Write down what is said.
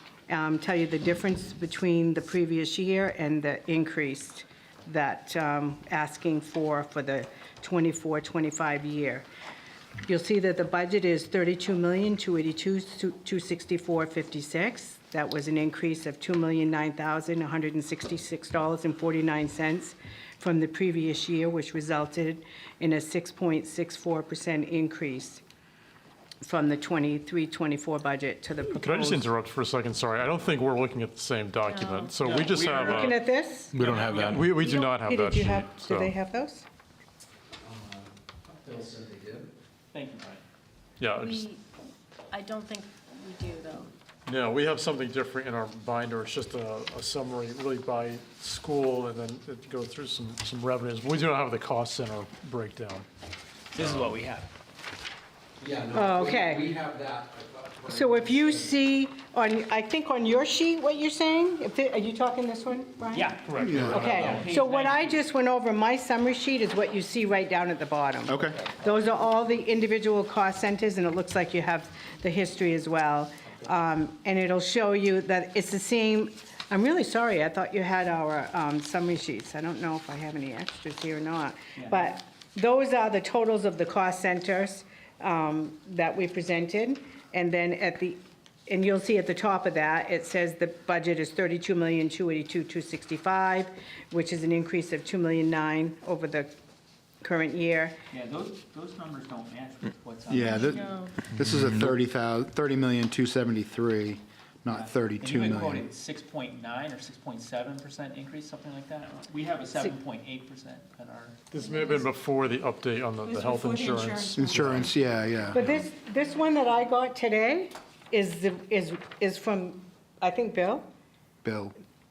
Um, Tell you the difference between the previous year and the increased that um, asking for, for the 24, 25 year. You'll see that the budget is $32,282,264.56. That was an increase of $2,009,166.49 from the previous year, which resulted in a 6.64% increase from the 23-24 budget to the proposed. Can I just interrupt for a second? Sorry, I don't think we're looking at the same document. So we just have, Looking a- at this? We don't have that. we, we do not have Peter, that do you sheet. have, do so- they have those? Bill said they did. Thank you, Brian. Yeah, I just- We, I don't think we do, though. no, we have something different in our binder. It's just a, a summary really by school and then it goes through some, some revenues. We do not have the cost center breakdown. This is what we have. Yeah, Oh, no, we, okay. we have that. I thought Brian So if was you saying- see on, I think on your sheet, what you're saying, if, they- are you talking this one, Brian? Yeah, Correct. Okay, so what I just went over, my summary sheet is what you see right down at the bottom. Okay. Those are all the individual cost centers, and it looks like you have the history as well. Um, And it'll show you that it's the same, I'm really sorry, I thought you had our um, summary sheets. I don't know if I have any extras here or not. But those are the totals of the cost centers um, that we presented. And then at the, and you'll see at the top of that, it says the budget is thirty-two million, two eighty-two, two sixty-five, which is an increase of two million nine over the current year. Yeah, those, those numbers don't match with what's on. Yeah, the thi- this is a Mm-hmm. 30,000, 30,273, not 32 And you had million. quoted six point nine or six point seven percent increase, something like that. We have a seven point eight percent in our. This may have been before the update on the, the health insurance. Insurance, yeah, yeah. But this, this one that I got today is, the- is, is from, I think, Bill? Oh. Bill,